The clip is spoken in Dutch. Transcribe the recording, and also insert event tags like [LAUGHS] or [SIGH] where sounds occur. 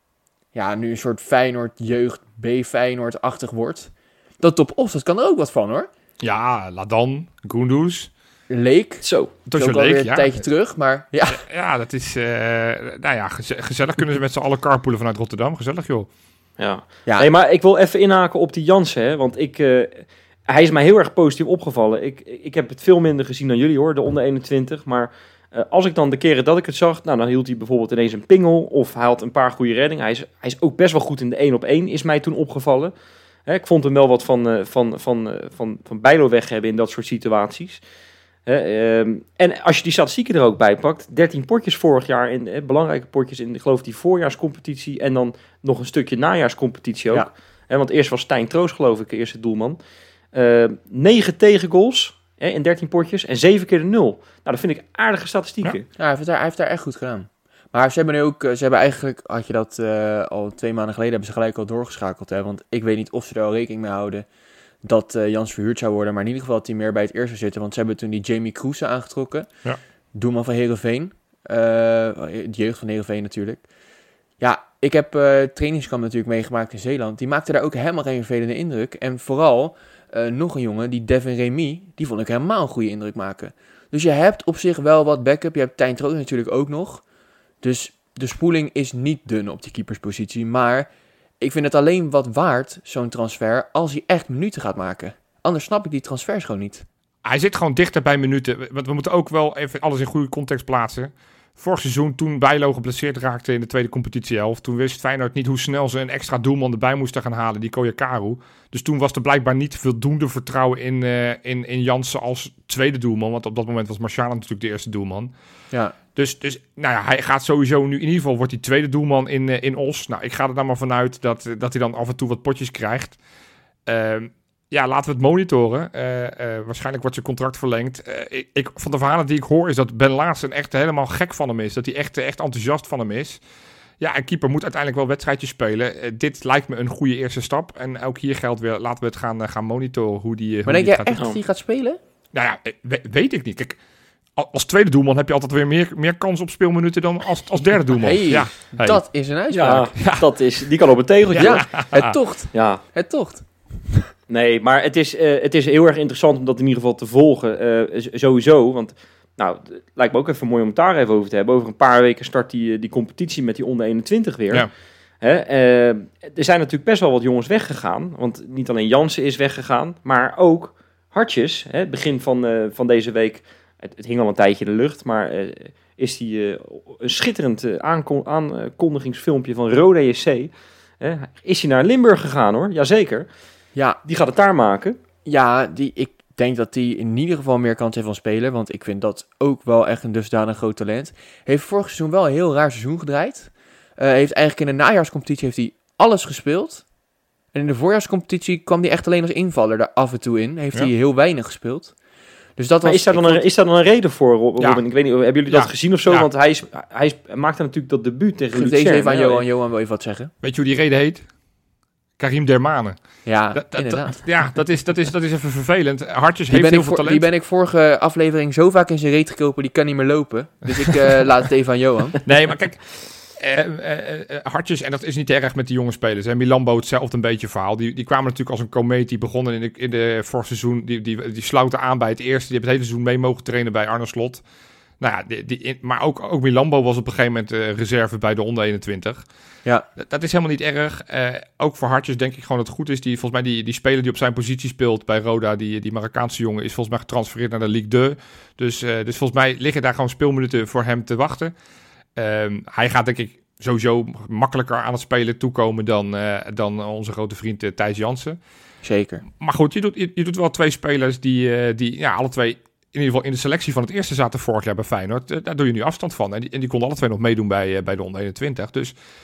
ja, nu een soort Feyenoord jeugd B Feyenoord-achtig wordt. Dat top Os, dat kan er ook wat van hoor. Ja, Ladan, Gunduz. leek. Zo. Dat is alweer leek, een ja. tijdje terug, maar ja. Ja, dat is, eh, nou ja, geze- gezellig kunnen ze met z'n allen carpoolen vanuit Rotterdam. Gezellig, joh. Ja. ja Nee, maar ik wil even inhaken op die Jansen, hè, want ik, eh, hij is mij heel erg positief opgevallen. Ik, ik heb het veel minder gezien dan jullie hoor, de onder 21. Maar eh, als ik dan de keren dat ik het zag, nou, dan hield hij bijvoorbeeld ineens een pingel of hij had een paar goede reddingen. Hij is, hij is ook best wel goed in de 1 op 1, is mij toen opgevallen. Hè, ik vond hem wel wat van, eh, van, van, van, van Bijlo weg hebben in dat soort situaties. Ehm, en als je die statistieken er ook bij pakt, 13 potjes vorig jaar, in, eh, belangrijke potjes in, ik geloof die voorjaarscompetitie en dan nog een stukje najaarscompetitie ook. Ja. Want eerst was Stijn Troost, geloof ik, de eerste doelman. Eh 9 tegengoals hè, in 13 potjes en 7 keer de 0. Nou, dat vind ik aardige statistieken. Ja, hij heeft, daar, hij heeft daar echt goed gedaan. Maar ze hebben nu ook, eh, ze hebben eigenlijk, had je dat eh, al twee maanden geleden, hebben ze gelijk al doorgeschakeld. Hè? Want ik weet niet of ze er al rekening mee houden dat eh, Jans verhuurd zou worden. Maar in ieder geval dat hij meer bij het eerste zitten. Want ze hebben toen die Jamie Kroese aangetrokken. Ja. Doelman van Herenveen. de jeugd van Herenveen natuurlijk. Ja, ik heb eh trainingskamp natuurlijk meegemaakt in Zeeland. Die maakte daar ook helemaal geen vervelende indruk. En vooral eh, nog een jongen, die Devin Remy, die vond ik helemaal een goede indruk maken. Dus je hebt op zich wel wat backup. Je hebt Tijn Troost natuurlijk ook nog. Dus de spoeling is niet dun op die keeperspositie. Maar ik vind het alleen wat waard, zo'n transfer, als hij echt minuten gaat maken. Anders snap ik die transfers gewoon niet. Hij zit gewoon dichter bij minuten. Want we moeten ook wel even alles in goede context plaatsen. Vorig seizoen, toen Bijlo geblesseerd raakte in de tweede competitiehelft, toen wist Feyenoord niet hoe snel ze een extra doelman erbij moesten gaan halen, die Koyakaru. Dus toen was er blijkbaar niet voldoende vertrouwen in, eh in, in Jansen als tweede doelman, want op dat moment was Marciano natuurlijk de eerste doelman. Ja, Dus, dus nou ja, hij gaat sowieso nu, in ieder geval wordt hij tweede doelman in, eh, in Os. Nou, ik ga er dan maar vanuit dat, eh, dat hij dan af en toe wat potjes krijgt. Ehm, ja, laten we het monitoren. Eh, eh, waarschijnlijk wordt zijn contract verlengd. Eh, ik, ik, van de verhalen die ik hoor is dat Ben Laarsen echt helemaal gek van hem is. Dat hij echt, echt enthousiast van hem is. Ja, een keeper moet uiteindelijk wel wedstrijdjes spelen. Dit lijkt me een goede eerste stap. En ook hier geldt weer, laten we het gaan, gaan monitoren hoe die, maar hoe denk gaat echt dat hij gaat spelen? nou ja, we- weet ik niet. Kijk, als tweede doelman heb je altijd weer meer, meer kans op speelminuten dan als, als derde doelman. Hey, ja, hey. Dat is een uitspraak. Ja, Dat is, die kan op een tegeltje. Ja, het tocht. ja. Het tocht. Nee, maar het is, eh, het is heel erg interessant om dat in ieder geval te volgen. eh, sowieso, want nou, het lijkt me ook even mooi om het daar even over te hebben. Over een paar weken start die, eh, die competitie met die onder 21 weer. Ja. Hè, er zijn natuurlijk best wel wat jongens weggegaan. Want niet alleen Jansen is weggegaan, maar ook Hartjes. Hè, begin van, van deze week, het, het hing al een tijdje in de lucht, maar is die een schitterend aankon- aankondigingsfilmpje van Rode JC. Is hij naar Limburg gegaan hoor, jazeker. Ja, Die gaat het daar maken. ja die, ik denk dat hij in ieder geval meer kans heeft van spelen. Want ik vind dat ook wel echt een dusdanig groot talent. Heeft vorig seizoen wel een heel raar seizoen gedraaid. Eh, heeft eigenlijk in de najaarscompetitie heeft hij alles gespeeld. En in de voorjaarscompetitie kwam hij echt alleen als invaller daar af en toe in. Heeft Ja. hij heel weinig gespeeld. Dus dat Maar was, is daar, dan een, vond- is daar dan een reden voor, Ja. Robin? Ik weet niet, hebben jullie dat Ja. gezien of zo? Ja. Want hij, is, hij, is, hij maakte natuurlijk dat debuut tegen Geef deze even aan? Johan. Johan wil even wat zeggen. Weet je hoe die reden heet? Karim Dermane. Ja, inderdaad. ja, dat is, dat, is, dat is even vervelend. Hartjes Die heeft ben, heel ik veel voor- talent. die ben ik vorige aflevering zo vaak in zijn reet gekropen, die kan niet meer lopen. Dus ik eh, laat het even aan Johan. [LAUGHS] Nee, maar kijk, eh, eh, Hartjes, en dat is niet erg met de jonge spelers. Hè. Milambo hetzelfde een beetje verhaal. Die, die kwamen natuurlijk als een komeet. Die begonnen in de, in de vorig seizoen. Die, die, die sloten aan bij het eerste. Die hebben het hele seizoen mee mogen trainen bij Arne Slot. Nou ja, die, die, maar ook, ook Milambo was op een gegeven moment eh, reserve bij de onder 21. Ja. Dat, dat is helemaal niet erg. Eh, ook voor Hartjes denk ik gewoon dat het goed is. Die, volgens mij die, die speler die op zijn positie speelt bij Roda, die, die Marokkaanse jongen, is volgens mij getransfereerd naar de Ligue 2. Dus, eh, dus volgens mij liggen daar gewoon speelminuten voor hem te wachten. Ehm, hij gaat denk ik sowieso makkelijker aan het spelen toekomen dan, dan onze grote vriend Thijs Jansen. Zeker. Maar goed, je doet, je, je doet wel twee spelers die, die ja, alle twee in ieder geval in de selectie van het eerste zaten vorig jaar bij Feyenoord. Eh, daar doe je nu afstand van. En die, en die konden alle twee nog meedoen bij, eh, bij de onder 21. Dus